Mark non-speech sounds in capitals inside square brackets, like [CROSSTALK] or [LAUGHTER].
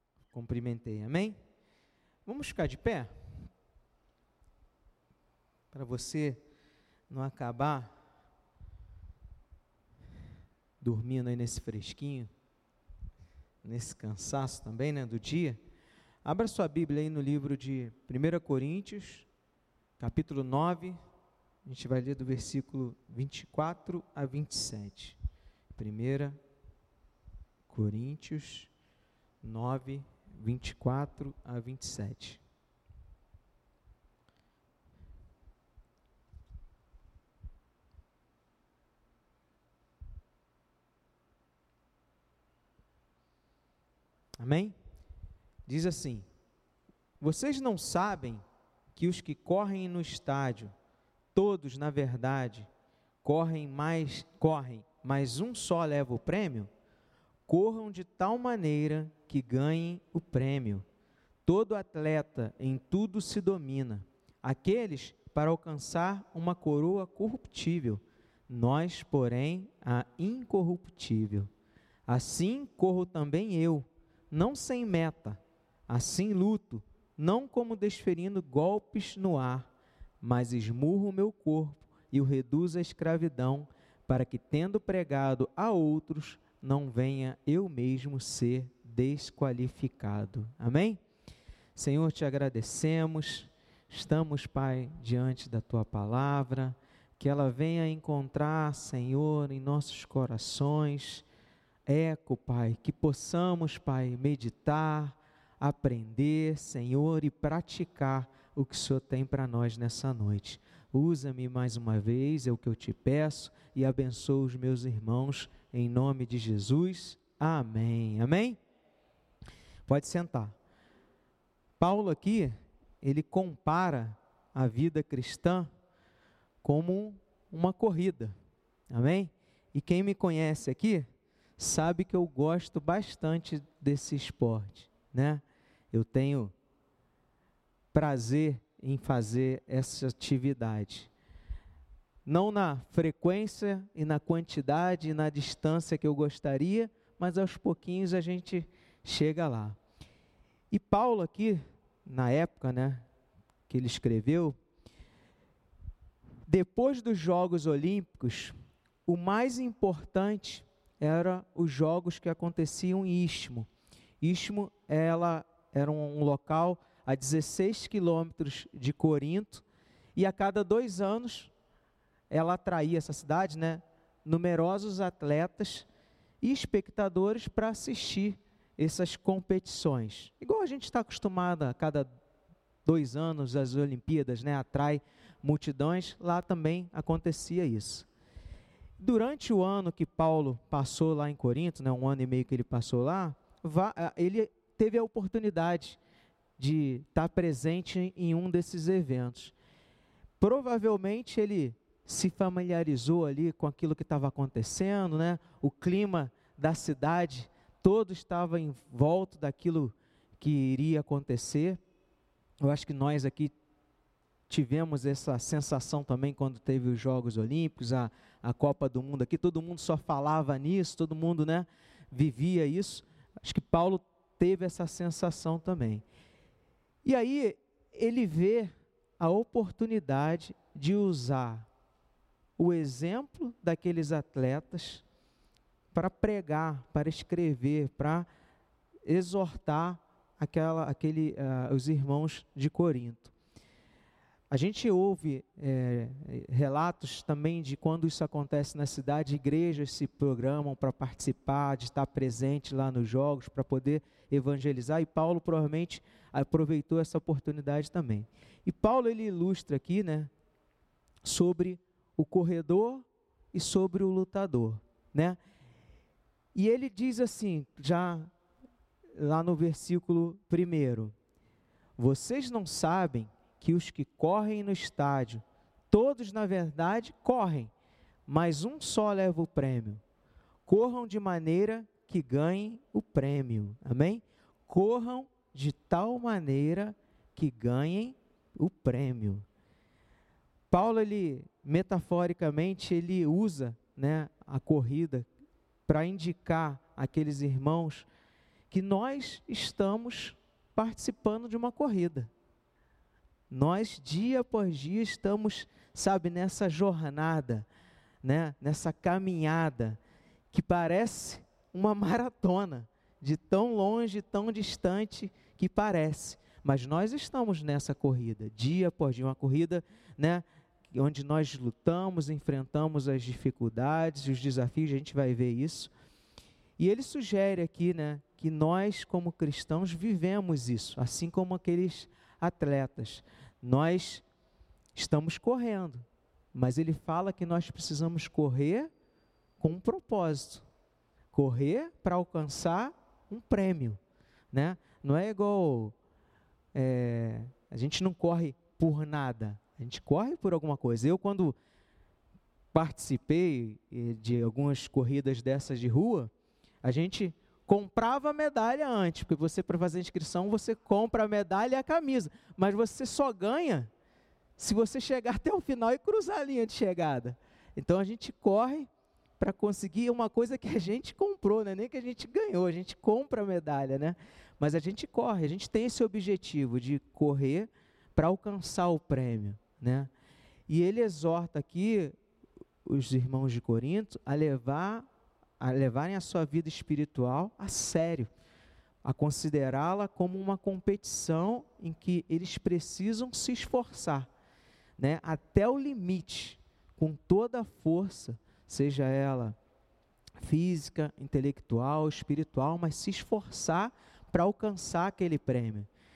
cumprimentei. Amém? Vamos ficar de pé? Para você não acabar dormindo aí nesse fresquinho, nesse cansaço também, né, do dia. Abra sua Bíblia aí no livro de 1 Coríntios, capítulo 9, a gente vai ler do versículo 24 a 27. 1 Coríntios 9, 24 a 27. Amém? Diz assim: Vocês não sabem que os que correm no estádio, todos, na verdade, correm mais, correm, mas um só leva o prêmio? Corram de tal maneira que ganhem o prêmio. Todo atleta em tudo se domina. Aqueles para alcançar uma coroa corruptível, nós, porém, a incorruptível. Assim corro também eu, não sem meta, assim luto, não como desferindo golpes no ar, mas esmurro o meu corpo e o reduzo à escravidão, para que, tendo pregado a outros, não venha eu mesmo ser desqualificado. Amém? Senhor, te agradecemos. Estamos, Pai, diante da tua palavra, que ela venha encontrar, Senhor, em nossos corações eco, Pai, que possamos, Pai, meditar, aprender, Senhor, e praticar o que o Senhor tem para nós nessa noite. Usa-me mais uma vez, é o que eu te peço, e abençoa os meus irmãos em nome de Jesus. Amém. Amém? Pode sentar. Paulo aqui, ele compara a vida cristã como uma corrida. Amém? E quem me conhece aqui sabe que eu gosto bastante desse esporte, né? Eu tenho prazer em fazer essa atividade não na frequência e na quantidade e na distância que eu gostaria, mas aos pouquinhos a gente chega lá. E Paulo aqui, na época, né, que ele escreveu, depois dos Jogos Olímpicos, o mais importante era os jogos que aconteciam em Istmo. Istmo ela era um local a 16 quilômetros de Corinto, e a cada dois anos ela atraía essa cidade, né, numerosos atletas e espectadores para assistir essas competições. Igual a gente está acostumado a cada dois anos as Olimpíadas, né, atrai multidões, lá também acontecia isso. Durante o ano que Paulo passou lá em Corinto, né, um ano e meio que ele passou lá, ele teve a oportunidade de estar presente em um desses eventos. Provavelmente ele se familiarizou ali com aquilo que estava acontecendo, né? O clima da cidade, todo estava em volta daquilo que iria acontecer. Eu acho que nós aqui tivemos essa sensação também quando teve os Jogos Olímpicos, a, a Copa do Mundo aqui, todo mundo só falava nisso, todo mundo, né, vivia isso. Acho que Paulo teve essa sensação também. E aí ele vê a oportunidade de usar o exemplo daqueles atletas para pregar, para escrever, para exortar aquela, aquele, uh, os irmãos de Corinto. A gente ouve é, relatos também de quando isso acontece na cidade, igrejas se programam para participar, de estar presente lá nos jogos, para poder evangelizar, e Paulo provavelmente aproveitou essa oportunidade também. E Paulo ele ilustra aqui, né, sobre o corredor e sobre o lutador, né? E ele diz assim, já lá no versículo 1: Vocês não sabem que os que correm no estádio, todos na verdade correm, mas um só leva o prêmio. Corram de maneira que ganhem o prêmio. Amém? Corram de tal maneira que ganhem o prêmio. Paulo ele metaforicamente ele usa, né, a corrida para indicar àqueles irmãos que nós estamos participando de uma corrida. Nós, dia após dia, estamos, sabe, nessa jornada, né? nessa caminhada que parece uma [LAUGHS] maratona, de tão longe, tão distante que parece. Mas nós estamos nessa corrida, dia após dia, uma corrida né, onde nós lutamos, enfrentamos as dificuldades, os desafios, a gente vai ver isso. E ele sugere aqui né, que nós, como cristãos, vivemos isso, assim como aqueles atletas. Nós estamos correndo, mas ele fala que nós precisamos correr com um propósito correr para alcançar um prêmio. Né? Não é igual. É, a gente não corre por nada, a gente corre por alguma coisa. Eu, quando participei eh, de algumas corridas dessas de rua, a gente comprava a medalha antes, porque você, para fazer inscrição, você compra a medalha e a camisa, mas você só ganha se você chegar [LAUGHS] até o final e cruzar a linha de chegada. Então a gente corre para conseguir uma coisa que a gente comprou, né? nem que a gente ganhou, a gente compra a medalha, né? mas a gente corre, a gente tem esse objetivo de correr para alcançar o prêmio. Né? E ele exorta aqui os irmãos de Corinto a levar a levarem a sua vida espiritual a sério, a considerá-la como uma competição em que eles precisam se esforçar, né, até o limite, com toda a força, seja ela física, intelectual, espiritual, mas se esforçar para alcançar aquele prêmio.